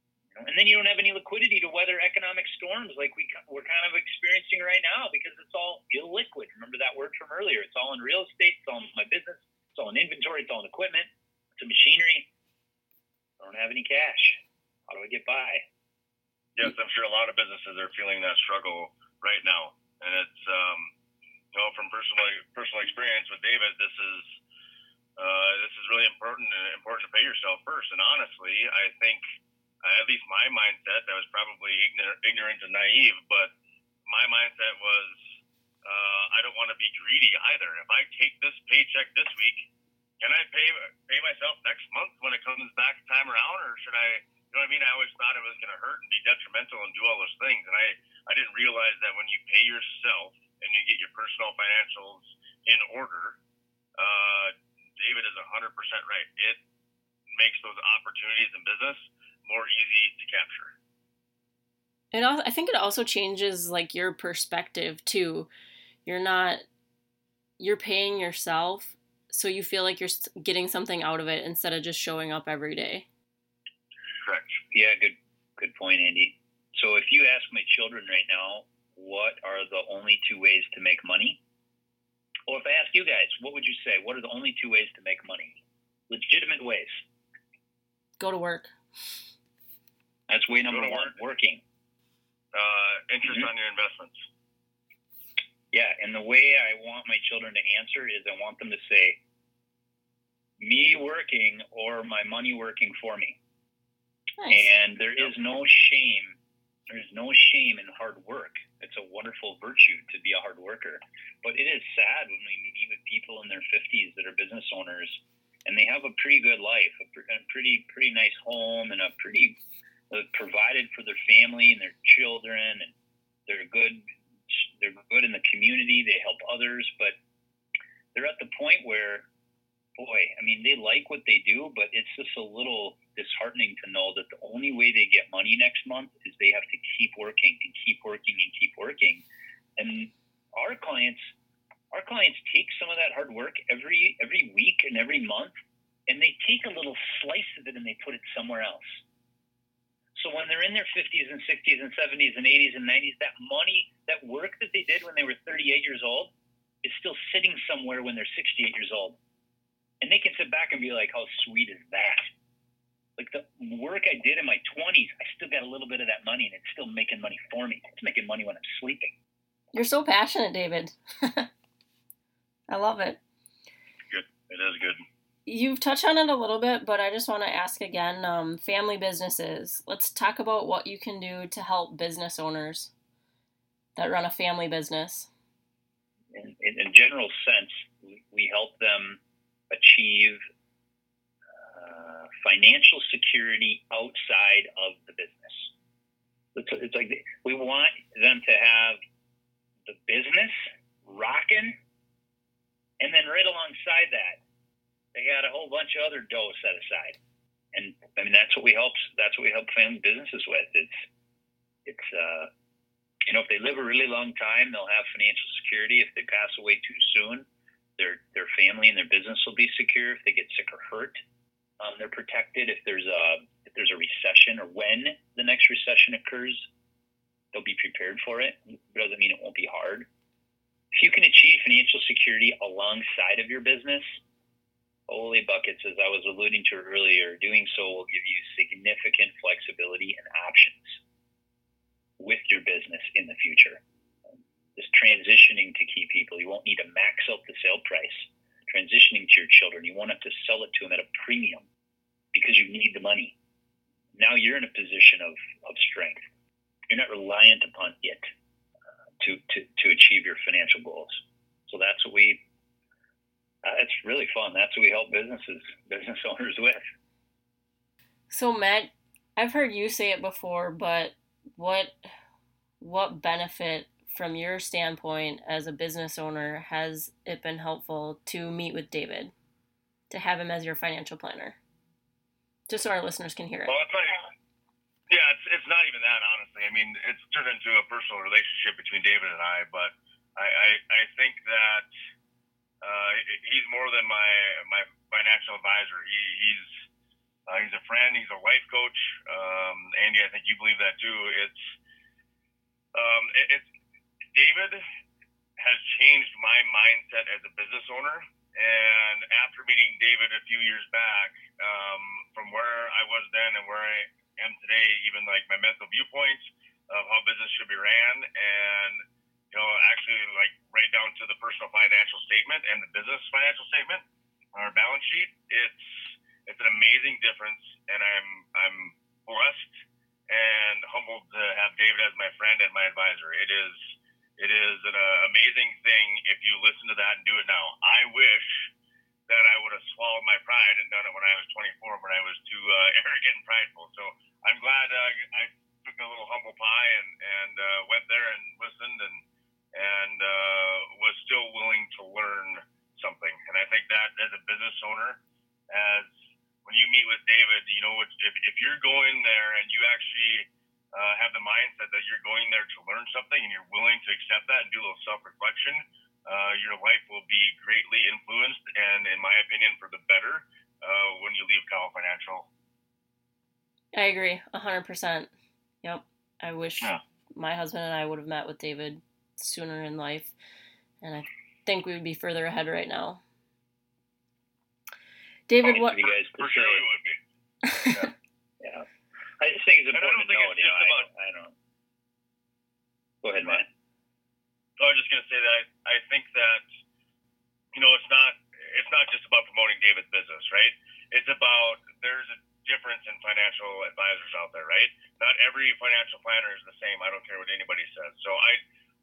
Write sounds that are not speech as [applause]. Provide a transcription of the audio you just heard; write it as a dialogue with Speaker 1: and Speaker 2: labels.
Speaker 1: And then you don't have any liquidity to weather economic storms like we we're kind of experiencing right now because it's all illiquid. Remember that word from earlier? It's all in real estate. It's all in my business. It's all in inventory. It's all equipment. It's in machinery. I don't have any cash. How do I get by?
Speaker 2: yes, I'm sure a lot of businesses are feeling that struggle right now, and it's um, you know from personal personal experience with David, this is uh, this is really important and important to pay yourself first. And honestly, I think, uh, at least my mindset, that was probably ignorant, ignorant and naive, but my mindset was, uh, I don't want to be greedy either. If I take this paycheck this week, can I pay pay myself next month when it comes back time around, or should I? You know what I mean? I always thought it was going to hurt and be detrimental and do all those things, and I I didn't realize that when you pay yourself and you get your personal financials in order, uh, David is hundred percent right. It makes those opportunities in business more easy to capture.
Speaker 3: And I think it also changes like your perspective too. You're not you're paying yourself so you feel like you're getting something out of it instead of just showing up every day.
Speaker 1: Correct. Yeah, good good point, Ande. So if you ask my children right now, what are the only two ways to make money? Or if I ask you guys, what would you say? What are the only two ways to make money? Legitimate ways.
Speaker 3: Go to work.
Speaker 1: That's way number one. Work. Working.
Speaker 2: Uh, interest mm-hmm. on your investments.
Speaker 1: Yeah, and the way I want my children to answer is I want them to say, me working or my money working for me. Nice. And there is no shame. There's no shame in hard work. It's a wonderful virtue to be a hard worker. But it is sad when we meet with people in their 50s that are business owners and they have a pretty good life, a, pretty pretty nice home, and a pretty uh, provided for their family and their children, and they're good they're good in the community, they help others, but they're at the point where, boy, I mean, they like what they do, but it's just a little disheartening to know that the only way they get money next month is they have to keep working and keep working and keep working. And our clients, our clients take some of that hard work every every week and every month, and they take a little slice of it and they put it somewhere else so when they're in their 50s and 60s and 70s and 80s and 90s, that money, that work that they did when they were 38 years old, is still sitting somewhere when they're 68 years old. And they can sit back and be like, how sweet is that? Like the work I did in my 20s, I still got a little bit of that money and it's still making money for me. It's making money when I'm sleeping.
Speaker 3: You're so passionate, David. [laughs] I love it.
Speaker 2: Good. It is good.
Speaker 3: You've touched on it a little bit, but I just want to ask again um, family businesses. Let's talk about what you can do to help business owners that run a family business.
Speaker 1: In, in, general sense, we help them achieve uh, financial security outside of the business. It's, it's like we want them to have the business rocking, and then right alongside that, they had a whole bunch of other dough set aside. And I mean, that's what we help. That's what we help family businesses with. It's, it's, uh, you know, if they live a really long time, they'll have financial security. If they pass away too soon, their their family and their business will be secure. If they get sick or hurt, um, they're protected. If there's a if there's a recession or when the next recession occurs, they'll be prepared for it. It doesn't mean it won't be hard. If you can achieve financial security alongside of your business, Holy buckets, as I was alluding to earlier, doing so will give you significant flexibility and options with your business in the future. Just transitioning to key people, you won't need to max out the sale price. Transitioning to your children, you won't have to sell it to them at a premium because you need the money. Now you're in a position of, of strength. You're not reliant upon it uh, to, to, to achieve your financial goals. So that's what we uh, it's really fun. That's what we help businesses, business owners with.
Speaker 3: So Matt, I've heard you say it before, but what what benefit from your standpoint as a business owner has it been helpful to meet with David, to have him as your financial planner, just so our listeners can hear it?
Speaker 2: Well, it's not, yeah, it's, it's not even that honestly. I mean, it's turned into a personal relationship between David and I, but I, I, I think that uh, he's more than my my financial advisor. He, he's uh, he's a friend. He's a life coach. Um, Ande, I think you believe that too. It's um, it, it's David has changed my mindset as a business owner. And after meeting David a few years back, um, from where I was then and where I am today, even like my mental viewpoints of how business should be ran and you know, actually like right down to the personal financial statement and the business financial statement. our balance sheet, it's it's an amazing difference, and I'm I'm blessed and humbled to have David as my friend and my advisor. It is it is an uh, amazing thing if you listen to that and do it now. I wish that I would have swallowed my pride and done it when I was 24, but I was too uh, [laughs] arrogant and prideful. So I'm glad uh, I took a little humble pie and and uh, went there and listened and and uh, was still willing to learn something. And I think that as a business owner, as when you meet with David, you know, if, if you're going there and you actually uh, have the mindset that you're going there to learn something and you're willing to accept that and do a little self reflection, uh, your life will be greatly influenced and, in my opinion, for the better uh, when you leave Cowell Financial.
Speaker 3: I agree, 100%. Yep. I wish yeah. my husband and I would have met with David sooner in life, and I think we would be further ahead right now. David, what?
Speaker 1: You guys
Speaker 2: for sure we would be. [laughs]
Speaker 1: yeah. yeah. I just think it's important to know. You know about, I, I, don't. Go ahead, man.
Speaker 2: I was just going to say that I, I think that you know it's not it's not just about promoting David's business, right? It's about there's a difference in financial advisors out there, right? Not every financial planner is the same. I don't care what anybody says. So I